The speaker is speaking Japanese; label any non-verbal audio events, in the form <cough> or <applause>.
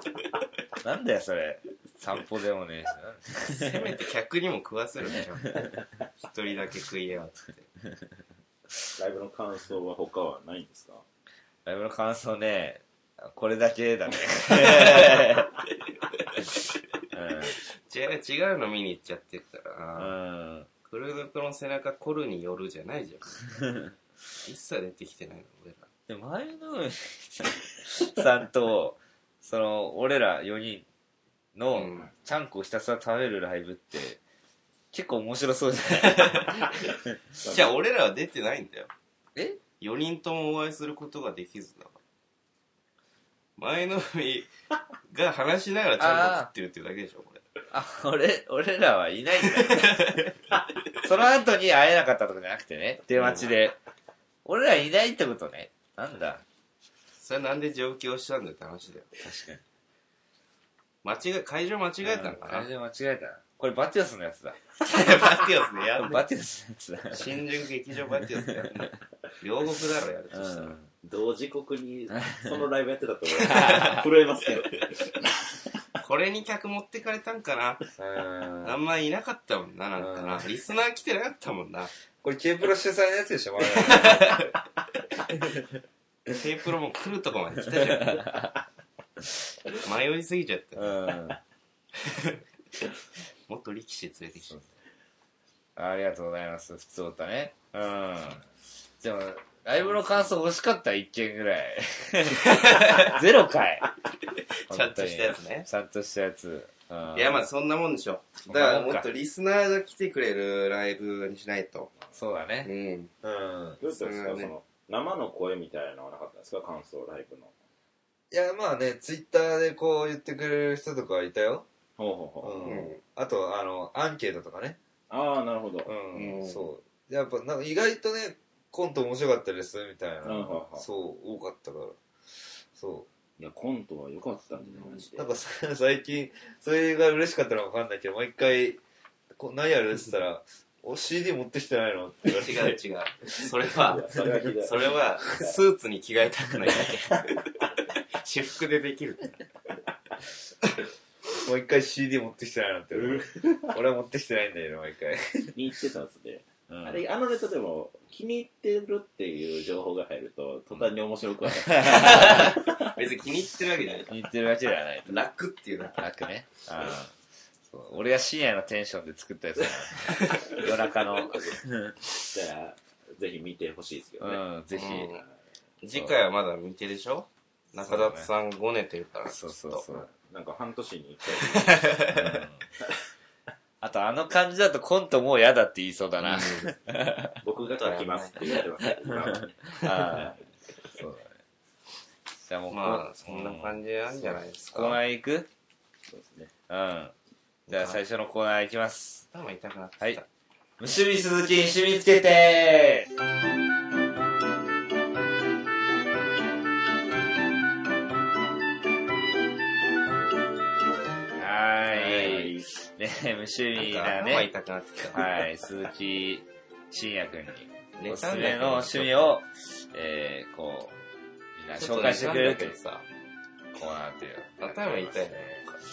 なんだよ、それ。散歩でもねえしな。せめて客にも食わせるじゃん。一人だけ食いやがって。ライブの感想は他はないんですかライブの感想ね、これだけだね。違う、違うの見に行っちゃってるからうな。ん。うん。黒猫の背中凝るによるじゃないじゃん。 <laughs> 一切出てきてないの、俺ら。で、前の海さんと、その、俺ら4人のうん、ちゃんこをひたすら食べるライブって、結構面白そうじゃないじゃあ俺らは出てないんだよ。え4人ともお会いすることができずだから。前の海が話しながらちゃんと食ってるっていうだけでしょ、これ。あ、俺、俺らはいないんだよ。 <laughs> その後に会えなかったとかじゃなくてね、出待ちで。俺らいないってことね。なんだ。それなんで上京したんだよって話だよ。確かに。間違え、会場間違えたのかな完全に間違えたな。これバティオスのやつだ。バティオスで <laughs> やんねバティオスのやつだ。新宿劇場バティオスでやん <laughs> ね両国だろ、やるとしたら。同時刻にそのライブやってたと思 <laughs> う震えますけどこれに客持ってかれたんかなうんあんまいなかったもんな、なんかな。リスナー来てなかったもんな。これ K プロ主催のやつでしょ、我々 K プロも来るとこまで来たじゃん。 <laughs> 迷いすぎちゃった。うん。もっと力士連れてきて。ありがとうございます。普通歌ね。うん。でも、ライブの感想欲しかった、一件ぐら <laughs> い。ゼロかい。ちゃんとしたやつねちゃんとしたやつ。うんいや、まあそんなもんでしょ。だからもっとリスナーが来てくれるライブにしないと。そうだうね。ん。うん。どうですか、そうねその生の声みたいなのはなかったんですか感想ライブのいや、まあね、ツイッターでこう言ってくれる人とかはいたよ。ほうほうほう、んあと、あの、アンケートとかね。ああなるほど、うん、うんそう。やっぱ、なんか意外とね、コント面白かったです、みたいうな。んうんうんそう、多かったから。そいやコントは良かったんでマジう。でなんかさ最近、それが嬉しかったのかわかんないけど、毎回、こう何やるって言ったら、お CD 持ってきてないのって言われて。違う違う。それは、それはひどいそれは、スーツに着替えたくないだけ。私服でできる。もう一回 CD 持ってきてないのって言われ <laughs> て。俺は持ってきてないんだけど、毎回。に行ってたやつで、うんあれあのネタでも気に入ってるっていう情報が入ると途端に面白くはない、別に気に入ってるわけじゃない。言ってるわけではない。楽っていうだ楽ね。あそう俺が深夜のテンションで作ったやつだな <laughs> 夜中の。だからぜひ見てほしいですけどね、うん、ぜひ。うんけ。次回はまだ見てでしょ中田さんごねてるから。そうそうきっとそう。なんか半年に一あと、あの感じだとコントもう嫌だって言いそうだな。回僕が書きますって言われてますけど今はねああそうだね。じゃあもうこ、まあ、そんな感じなんじゃないですじコーナか。ー行くうん。そうですねじゃあ最初のコーナー行きます。頭痛くなってきた。はい。虫見鈴木、趣味つけてはーい。ね、無趣味なんか頭なね。痛くなってきた。はい、鈴木信也くんに、ねおすすめの趣味を、えー、こう、みんな紹介してくれるというさ、コーナーという。頭痛いね。